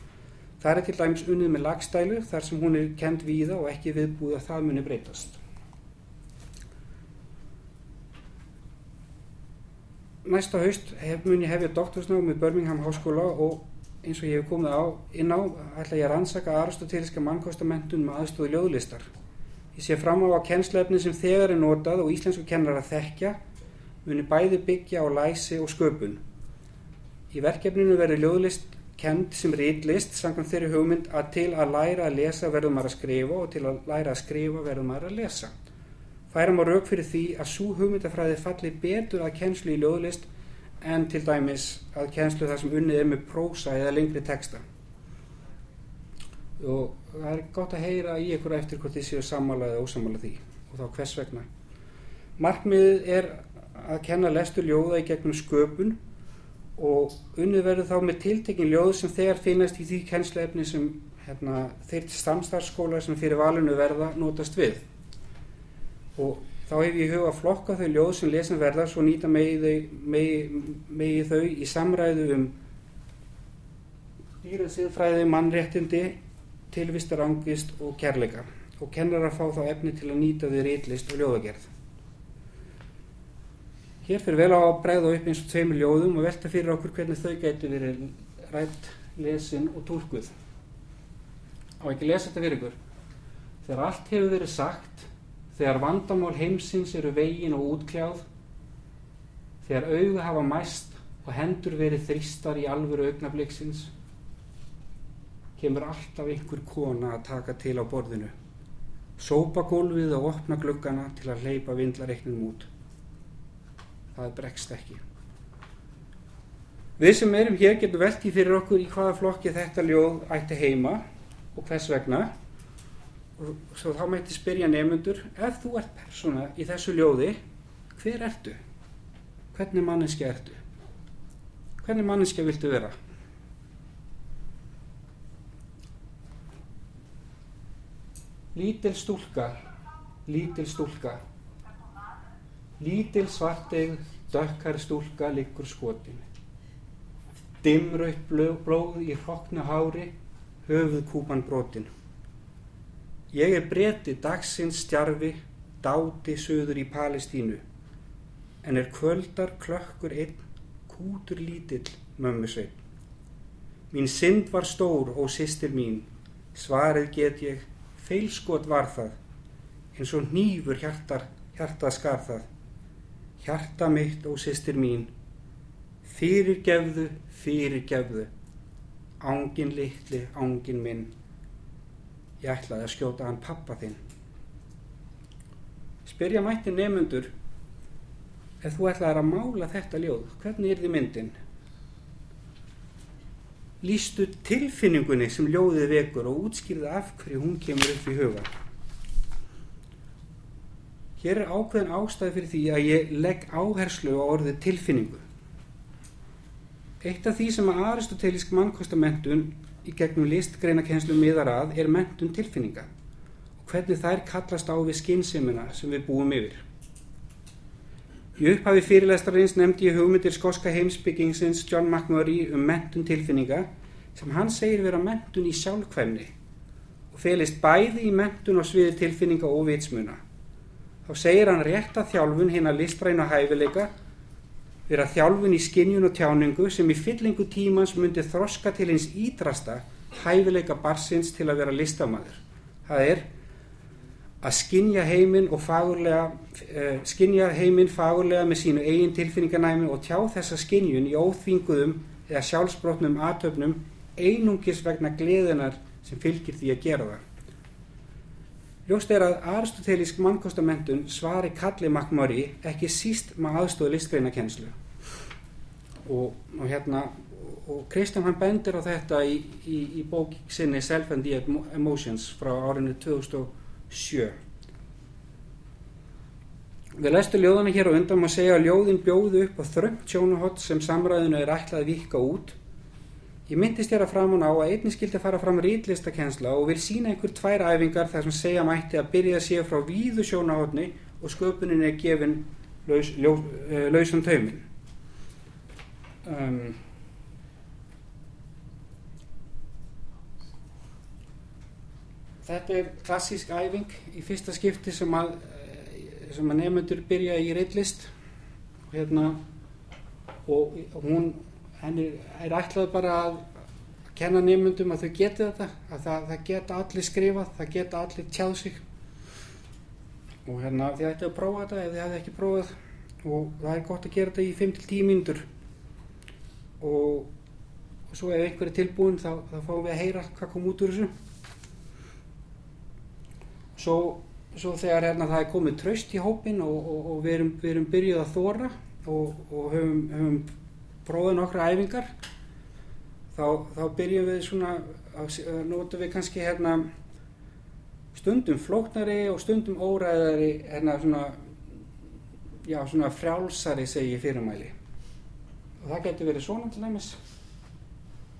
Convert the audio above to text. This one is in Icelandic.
Það er til dæmis unnið með lagstælu þar sem hún er kend víða og ekki viðbúið að það muni breytast. Næsta haust hef, mun ég hefja doktorsnáð með Birmingham Háskóla og eins og ég hef komið á inn á ætla ég að rannsaka aristotelíska mannkostamentum með aðstóðu ljóðlistar. Ég sé fram á að kennslefni sem þegar er notað og íslensku kennar að þekkja muni bæði byggja á læsi og sköpun. Í verkefninu verður ljóðlist kend sem rítlist samkvæmt þeirri hugmynd að til að læra að lesa verður maður að skrifa og til að læra að skrifa verður maður að lesa. Færam á rauk fyrir því að svo hugmyndafræði falli betur að kennslu í ljóðlist en til dæmis að kjenslu það sem unnið er með prósa eða lengri texta. Og það er gott að heyra í ykkur eftir hvort þið séu sammála eða ósamála því og þá hvers vegna. Markmiðið er að kenna lestur ljóða í gegnum sköpun og unnið verður þá með tiltekin ljóð sem þegar finnast í því kennsleefni sem hérna, þeir samstarfskóla sem fyrir valinu verða notast við. Og þá hef ég huga að flokka þau ljóð sem lesin verða svo nýta megi megi, megi þau í samræðu um dýrasiðfræði, mannréttindi, tilvistar angist og kærleika og kennar að fá þá efni til að nýta þau réttlist og ljóðagerð. Hér fyrir vel á að bregða upp eins og tveimur ljóðum og velta fyrir okkur hvernig þau getur verið rætt, lesin og tólkuð. Á ekki lesa þetta fyrir ykkur. Þegar allt hefur verið sagt, þegar vandamál heimsins eru vegin og útkljáð, þegar auðu hafa mæst og hendur verið þrýstar í alvöru augnabliksins, kemur alltaf einhver kona að taka til á borðinu, sópa gólfið og opna gluggana til að hleypa vindlareiknum út. Það bregst ekki. Við sem erum hér getum veltið fyrir okkur í hvaða flokki þetta ljóð ætti heima og hvers vegna svo þá mætti spyrja nefnundur ef þú ert persóna í þessu ljóði hver ertu? Hvernig manneski ertu? Hvernig manneski viltu vera? Lítil stúlka, lítil stúlka, lítil svartegð, dökkar stúlka liggur skotin. Dimraut blóð í hrokknu hári, höfuð kúpan brotin. Ég er breyti dagsins stjarfi, dáti söður í Palestínu, en er kvöldar klökkur einn, kútur lítill, mömmu svein. Mín synd var stór, ó sýstir mín, svarið get ég, feilskot var það, eins og nýfur hjartar, hjartað skar það. Hjarta mitt, ó sýstir mín, fyrir gefðu, fyrir gefðu, ángin litli, ángin minn, ég ætlaði að skjóta hann pappa þinn. Spyrja mætti nefnundur, ef þú ætlaði að mála þetta ljóð, hvernig er þið myndin? Lýstu tilfinningunni sem ljóðið vekur og útskýrði af hverju hún kemur upp í huga. Hér er ákveðin ástæði fyrir því að ég legg áherslu á orðið tilfinningu. Eitt af því sem að aristotelísk mannkostamenntun í gegnum listgreinakenslu miðar að er mentun tilfinninga og hvernig þær kallast á við skinsimina sem við búum yfir. Í upphafi fyrirlestarins nefndi ég hugmyndir skoska heimsbyggingsins John McMurray um mentun tilfinninga sem hann segir vera mentun í sjálfkvæmni og felist bæði í mentun og sviði tilfinninga og vitsmuna. Þá segir hann rétt að þjálfun hinn að listræna hæfileika vera þjálfun í skinjun og tjáningu sem í fyllingu tímans myndi þroska til eins ídrasta hæfileika barsins til að vera listamæður. Það er að skinja heiminn skinja heiminn fagurlega með sínu eigin tilfinninganæmi og tjá þessa skinjun í óþvinguðum eða sjálfsbrotnum aðtöfnum einungis vegna gleðinar sem fylgir því að gera það. Ljóst er að aristotelísk mannkostamenntun svari kalli McMurray ekki síst með aðstóðu listgreinakenslu og, og hérna og Kristján hann bendir á þetta í, í, í bók sinni Self and the Emotions frá árinu 2007 Við lestu ljóðana hér og undan maður segja að ljóðin bjóðu upp á þröngt sjónuhott sem samræðinu er ætlað að vika út Ég myndist þér að framan á að einnig skildi fara fram rítlistakensla og vil sína einhver tvær æfingar þar sem segja mætti að byrja að sé frá víðu sjónahotni og sköpunin er gefin laus, ljó, uh, lausan taumin. Um, þetta er klassísk æfing í fyrsta skipti sem að, sem að nefnendur byrja í og hérna og hún henni er ætlað bara að kenna nefnundum að þau geti þetta að það, það geta allir skrifað það geta allir tjáð sig. Og hérna þið ætti að prófa þetta ef þið hefði ekki prófað og það er gott að gera þetta í 5-10 mínútur. Og, og svo ef einhver er tilbúin þá, þá fáum við að heyra hvað kom út úr þessu. Svo, svo þegar hérna það er komið tröst í hópin og, og, og við, erum, við erum byrjuð að þóra og höfum, höfum prófið nokkra æfingar þá, þá byrjum við svona að nota við kannski hérna stundum flóknari og stundum óræðari hérna svona já svona frjálsari segi fyrirmæli. Og það getur verið svona til dæmis.